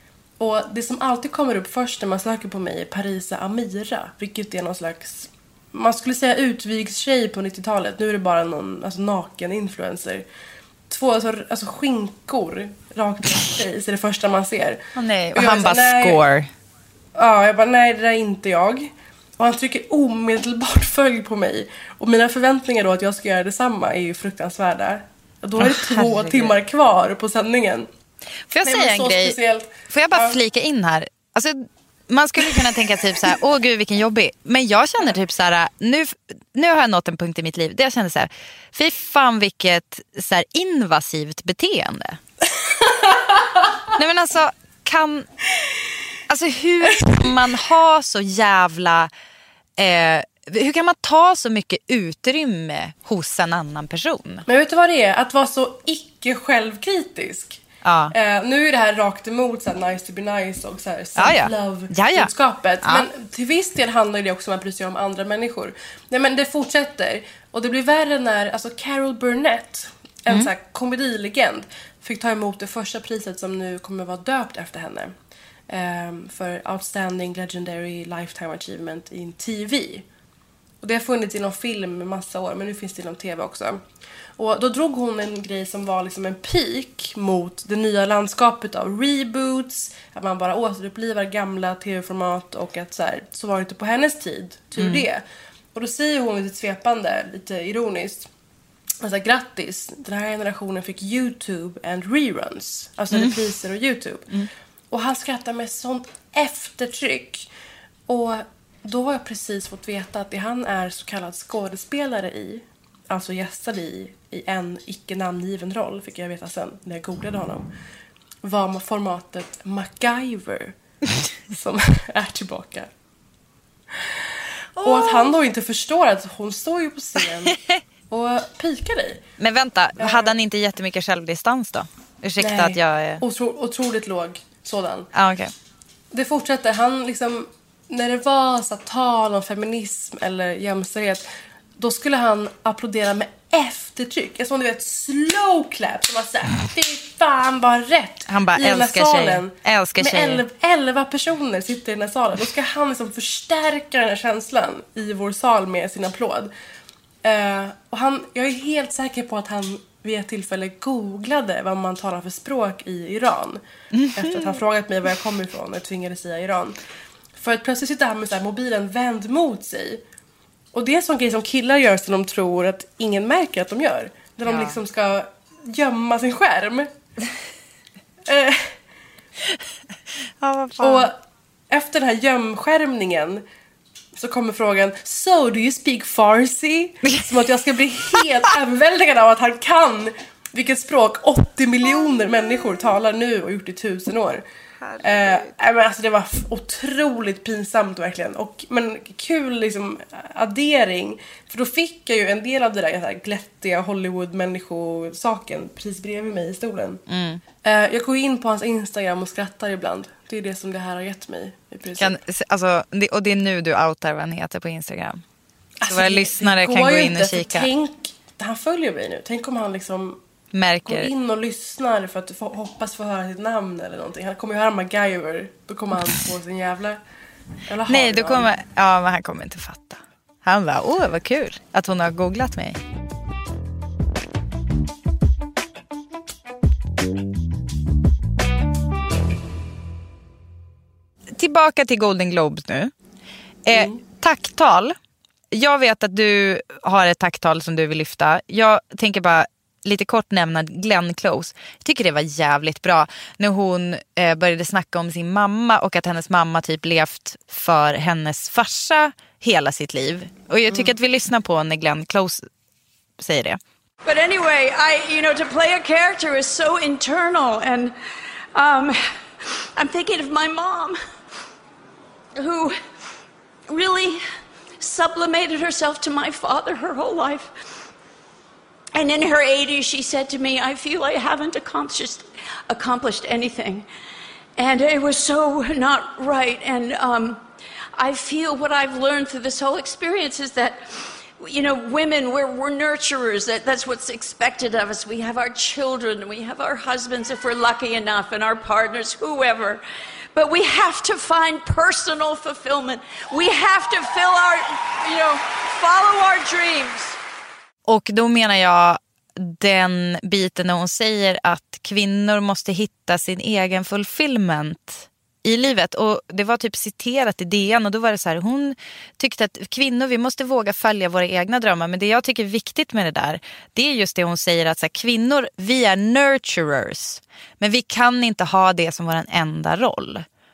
Och det som alltid kommer upp först när man söker på mig är Parisa Amira. Vilket är någon slags, man skulle säga utvigstjej på 90-talet. Nu är det bara någon alltså, naken influencer. Två alltså, alltså skinkor rakt face är det första man ser. Åh, nej. Och Och han bara score. Ja, jag bara nej det där är inte jag. Och han trycker omedelbart följ på mig. Och mina förväntningar då att jag ska göra detsamma är ju fruktansvärda. Då är det Åh, två herregud. timmar kvar på sändningen. Får jag Nej, säga en grej? speciellt. Får jag bara Ja. flika in här? Alltså, man skulle kunna tänka typ så här, åh gud vilken jobbig. Men jag känner typ så här, nu, nu har jag nått en punkt i mitt liv där jag känner så här, fy fan vilket så här, invasivt beteende. Nej men alltså, kan, alltså hur kan man ha så jävla, eh, hur kan man ta så mycket utrymme hos en annan person? Men vet du vad det är? Att vara så icke självkritisk. Ja. Eh, nu är det här rakt emot så här, nice to be nice och så här, self-love-budskapet. Ja, ja. Men till viss del handlar det också om att bry sig om andra människor. Nej men det fortsätter. Och det blir värre när alltså Carol Burnett, en Mm. så här komedilegend, fick ta emot det första priset som nu kommer vara döpt efter henne. Ehm, för Outstanding Legendary Lifetime Achievement in TV. Och det har funnits inom film i massa år, men nu finns det inom tv också. Och då drog hon en grej som var liksom en peak mot det nya landskapet av reboots, att man bara återupplivar gamla tv-format och att så här, så var det inte på hennes tid, tur det. Och då säger hon lite svepande, lite ironiskt, Alltså grattis, den här generationen fick YouTube and reruns. Alltså repriser och YouTube. Och han skrattar med sånt eftertryck. Och då har jag precis fått veta att det han är så kallad skådespelare i, alltså gästade i, i en icke namngiven roll, fick jag veta sen när jag googlade honom, var formatet MacGyver som är tillbaka. Och att han då inte förstår att hon står ju på scen och pikar dig. Men vänta, hade han inte jättemycket självdistans då? Ursäkta Nej. att jag är... Otro, otroligt låg sådan. Ah, okej. Det fortsätter. Han liksom, när det var så tal om feminism eller jämställdhet, då skulle han applådera med eftertryck. Som du vet slow clap som var såhär, fy fan vad rätt. Han bara, I den här älskar. Älskar med tjejer. elv, elva personer sitter i den här salen. Då ska han liksom förstärka den här känslan i vår sal med sin applåd. Eh, och han, jag är helt säker på att han vid ett tillfälle googlade vad man talar för språk i Iran. Efter att han frågat mig var jag kommer ifrån och jag tvingades säga Iran. För att plötsligt sitter han med så mobilen vänd mot sig. Och det är en sån grej som killar gör som de tror att ingen märker att de gör. När de Ja. liksom ska gömma sin skärm. eh, Ja, och efter den här gömskärmningen så kommer frågan So do you speak farsi? Som att jag ska bli helt överväldigad av att han kan vilket språk 80 miljoner människor talar nu och gjort i tusen år. Eh, men alltså det var otroligt pinsamt verkligen. Och, men kul liksom addering. För då fick jag ju en del av det där, så här glättiga Hollywood-människosaken precis bredvid mig i stolen. Eh, jag går in på hans Instagram och skrattar ibland. Det är det som det här har gett mig. Kan, alltså, det, och det är nu du outar vad han heter på Instagram. Alltså, våra lyssnare kan gå in och inte, för kika. Tänk, han följer mig nu. Tänk om han liksom Märker. in och lyssnar för att få, hoppas få höra sitt namn eller någonting. Han kommer ju höra MacGyver. Då kommer han få sin jävla... Eller har Nej, då kommer, ja, men han kommer inte fatta. Han bara, åh vad kul att hon har googlat mig. Tillbaka till Golden Globes nu. Eh, Tacktal. Jag vet att du har ett tacktal som du vill lyfta. Jag tänker bara lite kort nämna Glenn Close. Jag tycker det var jävligt bra när hon eh, började snacka om sin mamma och att hennes mamma typ levt för hennes farsa hela sitt liv. Och jag tycker att vi lyssnar på när Glenn Close säger det. But anyway, I, you know, to play a character is so internal, and um, I'm thinking of my mom, who really sublimated herself to my father her whole life. And in her 80s, she said to me, I feel I haven't accomplished, accomplished anything. And it was so not right. And um, I feel what I've learned through this whole experience is that, you know, women, we're, we're nurturers. That, that's what's expected of us. We have our children, we have our husbands if we're lucky enough, and our partners, whoever. But we have to find personal fulfillment. We have to fill our, you know, follow our dreams. Och då menar jag den biten när hon säger att kvinnor måste hitta sin egen fulfillment i livet. Och Det var typ citerat i DN och då var det så här, hon tyckte att kvinnor vi måste våga följa våra egna drömmar. Men det jag tycker är viktigt med det där, det är just det hon säger att så här, kvinnor, vi är nurturers. Men vi kan inte ha det som vår enda roll.